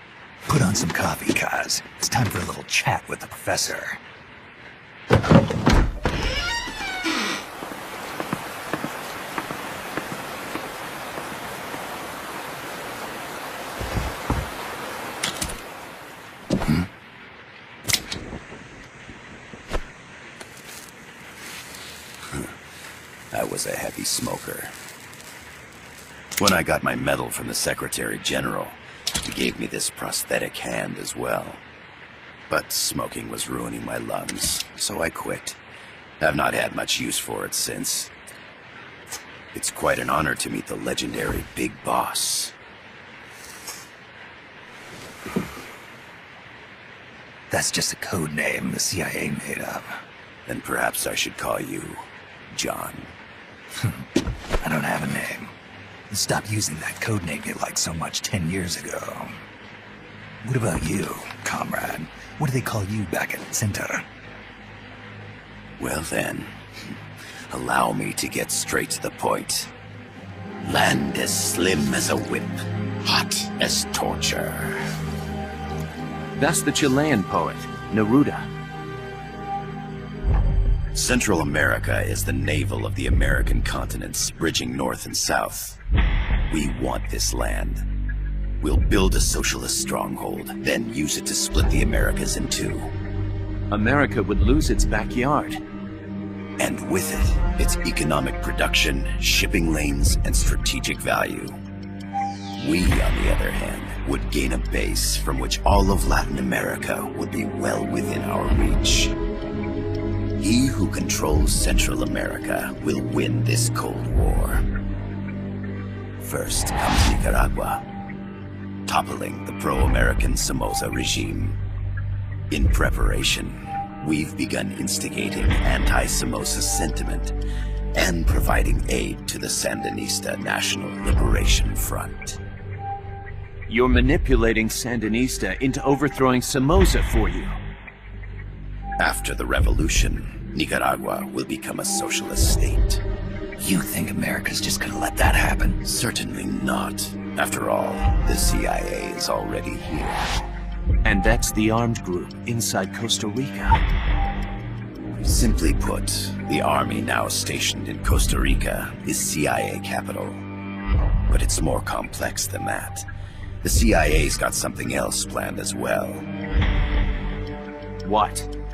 Put on some coffee, Kaz. It's time for a little chat with the professor. Was a heavy smoker. When I got my medal from the Secretary General, he gave me this prosthetic hand as well. But smoking was ruining my lungs, so I quit. I've not had much use for it since. It's quite an honor to meet the legendary Big Boss. That's just a code name the CIA made up. Then perhaps I should call you John. I don't have a name. Stop using that code name you liked so much ten years ago. What about you, comrade? What do they call you back at Center? Well then, allow me to get straight to the point. Land as slim as a whip, hot as torture. That's the Chilean poet, Neruda. Central America is the navel of the American continents, bridging north and south. We want this land. We'll build a socialist stronghold, then use it to split the Americas in two. America would lose its backyard. And with it, its economic production, shipping lanes, and strategic value. We, on the other hand, would gain a base from which all of Latin America would be well within our reach. He who controls Central America will win this Cold War. First comes Nicaragua, toppling the pro-American Somoza regime. In preparation, we've begun instigating anti-Somoza sentiment and providing aid to the Sandinista National Liberation Front. You're manipulating Sandinista into overthrowing Somoza for you. After the revolution, Nicaragua will become a socialist state. You think America's just gonna let that happen? Certainly not. After all, the CIA is already here. And that's the armed group inside Costa Rica. Simply put, the army now stationed in Costa Rica is CIA capital. But it's more complex than that. The CIA's got something else planned as well. What?